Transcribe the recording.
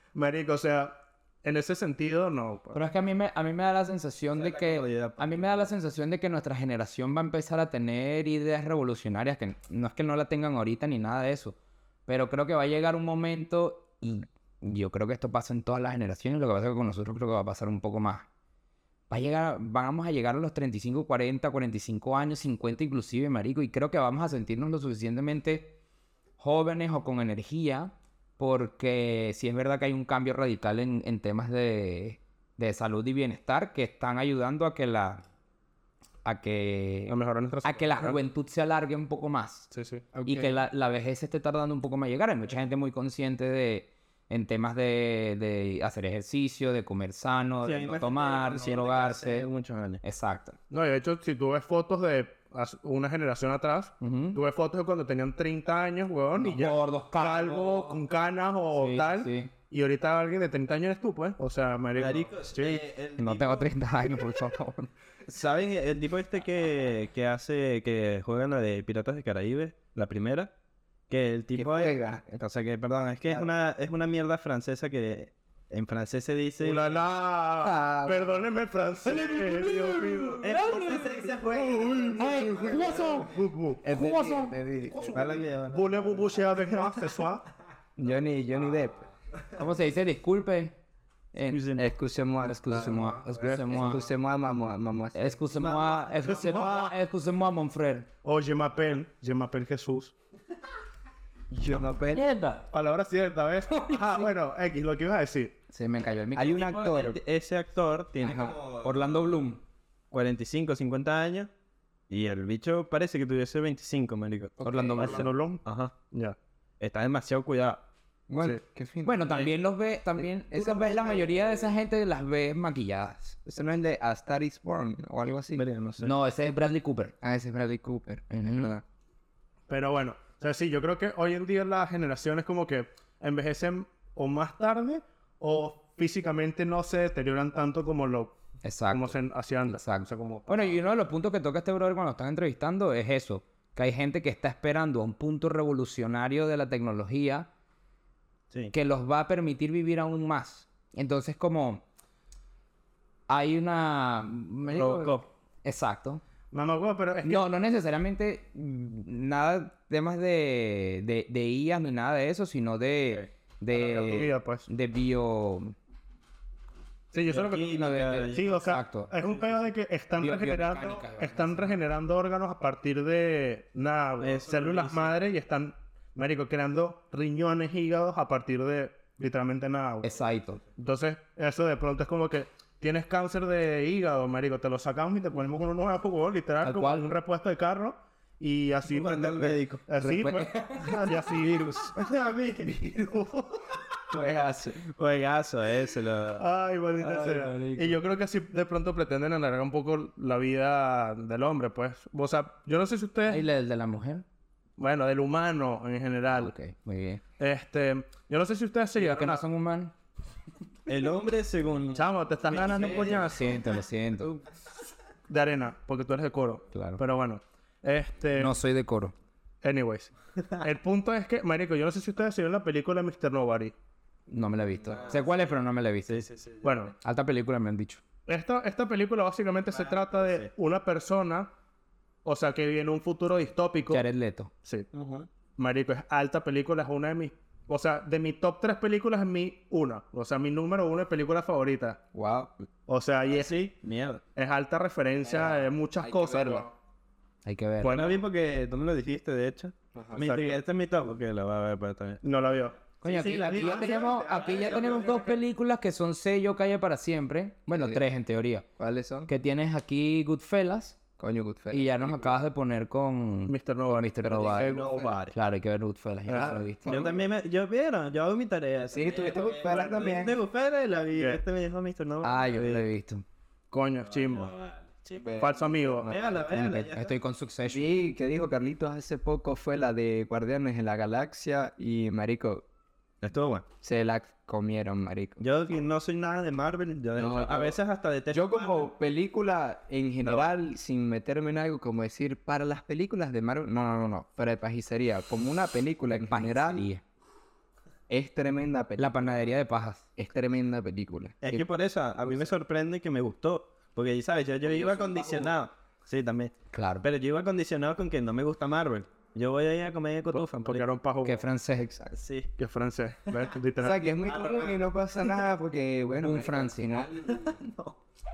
Marico, o sea, en ese sentido, no. pues. Pero es que a mí me, a mí me da la sensación de la que... comodidad, A mí me da la sensación de que nuestra generación va a empezar a tener ideas revolucionarias que no es que no la tengan ahorita ni nada de eso. Pero creo que va a llegar un momento y yo creo que esto pasa en todas las generaciones. Lo que pasa es que con nosotros creo que va a pasar un poco más. Va a llegar, vamos a llegar a los 35, 40, 45 años, 50 inclusive, marico. Y creo que vamos a sentirnos lo suficientemente... jóvenes o con energía, porque sí es verdad que hay un cambio radical en, en temas de, de salud y bienestar que están ayudando a que la a que A mejorar nuestra a que la juventud se alargue un poco más Sí, sí. y que la, la vejez se esté tardando un poco más en llegar. Hay mucha gente muy consciente de en temas de, de hacer ejercicio, de comer sano, Sí, de hay no más tomar, gente sin que no drogarse. hace muchos años. Exacto. No, y de hecho, si tú ves fotos de as- una generación atrás, Ujú. tú ves fotos de cuando tenían 30 años, weón, y Unos ya gordos, calvos. calvo, con canas o Sí, tal. sí. Y ahorita alguien de 30 años eres tú, pues. O sea, marico. Marico, eh, el No tipo- tengo 30 años, por favor. ¿Saben el tipo este que, que hace, que juega en la de Piratas de Caraíbe, la primera? Que el tipo es- juega. o sea que, perdón, es que es una, es una mierda francesa que en francés se dice... Ulala. Ah. Perdónenme el francés, Dios mío. En francés se dice juega. Bubu. Es de- de- de- Mala idea, ¿no? Bubu, bubu, se ha dejado accessoire. Johnny, Johnny Depp. ¿Cómo se dice? Disculpe. Eh, En- Excusez-moi. Excusez-moi. Excusez-moi, excusez-moi. Excusez-moi, maman- maman. Eh, Excusez-moi, excusez-moi, excusez-moi, mon frère. O je m'appelle, je m'appelle Jesús. Je m'appelle- Mierda. Palabra cierta, ¿ves? Ah, bueno, X, lo que ibas a decir. Se me cayó el micro. Hay un actor. E- Ese actor tiene Ajá. como Orlando Bloom. 45, 50 años. Y el bicho parece que tuviese 25, marico. Orlando Bloom. Marcelo Long. Ajá. Ya. Está demasiado cuidado. Bueno, Eh, Sí. qué fin. Bueno, también los ve, también, esas ves, la mayoría de esa gente las ve maquilladas. Ese no es el de A Star is Born o algo así. Verga, no sé. No, ese es Bradley Cooper. Ah, ese es Bradley Cooper. ¿verdad? Pero bueno, o sea, sí, yo creo que hoy en día las generaciones como que envejecen o más tarde o físicamente no se deterioran tanto como lo Exacto. como se hacía antes. Exacto. O sea, como... Bueno, y uno de los puntos que toca este brother cuando lo están entrevistando es eso, que hay gente que está esperando a un punto revolucionario de la tecnología Sí. que los va a permitir vivir aún más. Entonces, como hay una... me digo- Robocop. Exacto. Mamá, huevo, pero es que... No, no necesariamente mm, nada, temas de, de, de IA ni nada de eso, sino de... creatividad, De, pues. de bio... Sí, yo solo que... Aquí no de- veo- de- Sí, o sea, Exacto. es un pedo de que están Bio- regenerando, biomecánica, están regenerando órganos a partir de nada, Eso células dice. madre y están, marico, creando riñones, hígados a partir de literalmente nada. güey. Exacto. Entonces, eso de pronto es como que tienes cáncer de hígado, marico, te lo sacamos y te ponemos con unos nuevo huevón, literal, Tal como cual. un repuesto de carro y así. pues, eh, Cuando el médico. Así, Respu- pues, y así virus. Juegazo. Juegazo ese, lo... Ay, maldita Ay, sea. marico. Y yo creo que así de pronto pretenden alargar un poco la vida del hombre, pues. O sea, yo no sé si ustedes, ¿Y el de la mujer? bueno, del humano en general. Ok, muy bien. Este, yo no sé si ustedes se ¿Que llegaron no a... son humanos? El hombre según... Chamo, te están ganando un Lo puñazo. siento, lo siento. de arena, porque tú eres de coro. Claro. Pero bueno, este. No soy de coro. Anyways, el punto es que, marico, yo no sé si ustedes vieron la película Mr. Nobody. No me la he visto. sé cuál es, pero no me la he visto. Sí, sí, sí. Bueno, Alta película me han dicho. esta, esta película básicamente se trata de una persona, o sea, que vive en un futuro distópico. Jared Leto. Sí. Marico, es alta película, es una de mis. O sea, de mi top tres películas es mi una. O sea, mi número uno de película favorita. Wow. O sea, Ah, y es, Mierda. es alta referencia de muchas cosas. Hay que ver. Bueno, Bueno, bien porque tú me lo dijiste, de hecho. Mi- este es mi top, porque lo va a ver para también. no la vio. Coño, aquí, aquí Ah, ya tenemos, aquí ya tenemos dos películas que son sello calle para siempre. Bueno, Sí. tres en teoría. ¿Cuáles son? Que tienes aquí Goodfellas Coño, Goodfellas. y ya nos acabas de poner con Mr. Nobody. Mr. Robot. Nobody. Claro, hay que ver Goodfellas. Yo no lo he visto. Yo también me... Yo, ¿vieron? Yo hago mi tarea. Sí, tuviste Goodfellas también. Te gustara y la vi. ¿Qué? Este me dijo Mr. No. Ah, yo no lo he visto. Coño, es chimbo. Ah, Falso amigo. Véala, Como véala. que ya está. Estoy con Succession. Sí, que dijo Carlitos hace poco fue la de Guardianes en la Galaxia y Marico, Estuvo bueno. se la comieron, Marico. Yo que no soy nada de Marvel. yo de- No, a yo- veces hasta detesto. Yo como película en general, sin meterme en algo, como decir, para las películas de Marvel, no, no, no, no, para de pajicería, como una película en general, Panadería. es tremenda película. La panadería de pajas. Es tremenda película. Es que por eso a mí me sorprende que me gustó. Porque, ¿sabes? Yo, yo iba condicionado. Sí, también. Claro. Pero yo iba condicionado con que no me gusta Marvel. Yo voy a ir a comer cotufa. Porque era un pajo. Que francés, exacto. Sí. Que es francés. ¿Ves? O Literal. sea, que es muy común y no pasa nada porque, bueno, Un al Francis. final